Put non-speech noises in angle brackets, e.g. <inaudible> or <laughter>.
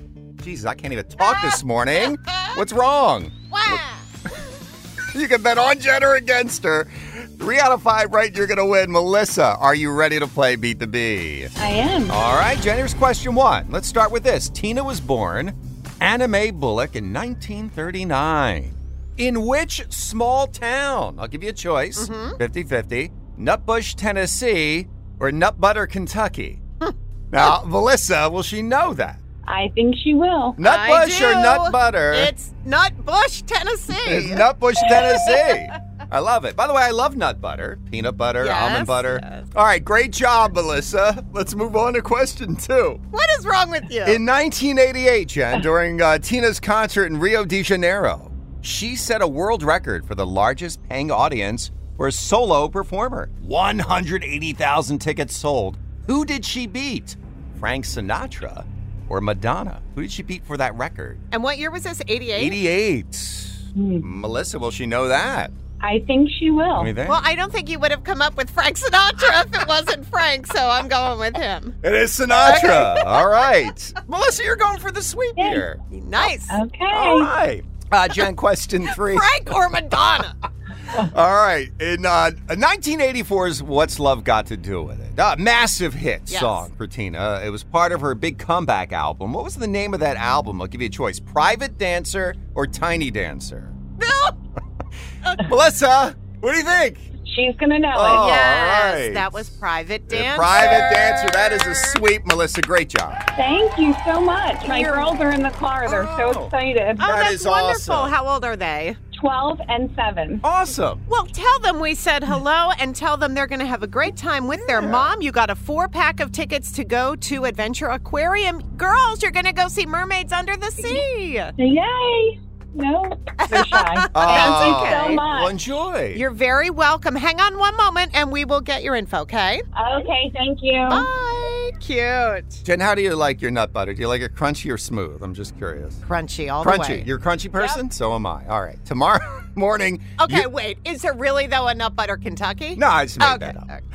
Jesus, I can't even talk this <laughs> morning. What's wrong? You can bet on Jen or against her. Three out of five, right? You're going to win. Melissa, are you ready to play Beat the Bee? I am. All right, Jen, here's question one. Let's start with this. Tina was born Anna Mae Bullock in 1939. In which small town? I'll give you a choice Mm-hmm. 50 50, Nutbush, Tennessee, or Nutbutter, Kentucky. now, Melissa, will she know that? I think she will. I Nutbush or do. Nutbutter? It's Nut Bush, Tennessee. It's Nutbush, <laughs> Tennessee. I love it. By the way, I love nut butter, peanut butter, Yes, almond butter. yes. All right, great job, Melissa. Let's move on to question two. What is wrong with you? In 1988, Jen, during uh, Tina's concert in Rio de Janeiro, she set a world record for the largest paying audience for a solo performer 180,000 tickets sold. Who did she beat? Frank Sinatra or Madonna? Who did she beat for that record? and what year was this? 88? 88. Melissa, will she know that? I think she will. What do you think? Well, I don't think you would have come up with Frank Sinatra if <laughs> it wasn't Frank, so I'm going with him. It is Sinatra. All right. Melissa, you're going for the sweep here. Nice. Oh, Okay. All right. Uh, Jen, question three. Frank <laughs> or Madonna? All right. In uh, 1984's What's Love Got to Do with It? A massive hit Yes. song for Tina. Uh, It was part of her big comeback album. What was the name of that album? I'll give you a choice Private Dancer or Tiny Dancer? <laughs> Bill? Melissa, what do you think? She's going to know Oh, it. yes, right. that was Private Dancer. Private Dancer. That is a sweep, Melissa. Great job. Thank you so much. My You're- girls are in the car. They're Oh. so excited. Oh, That that's is wonderful. awesome. How old are they? 12 and 7. Awesome. Well, tell them we said hello and tell them they're going to have a great time with their mom. You got a four pack of tickets to go to Adventure Aquarium. Girls, you're going to go see Mermaids Under <laughs> the Sea. Yay. No, they're shy. Oh, Thank you so much. Well, enjoy. You're very welcome. Hang on one moment and we will get your info, okay? Okay, thank you. Bye. Cute. Jen, how do you like your nut butter? Do you like it crunchy or smooth? I'm just curious. Crunchy all the way. Crunchy. You're a crunchy person? So am I. All right. Tomorrow <laughs> morning. Okay, you- wait. Is there really though a nut butter Kentucky? no, I just made Okay. that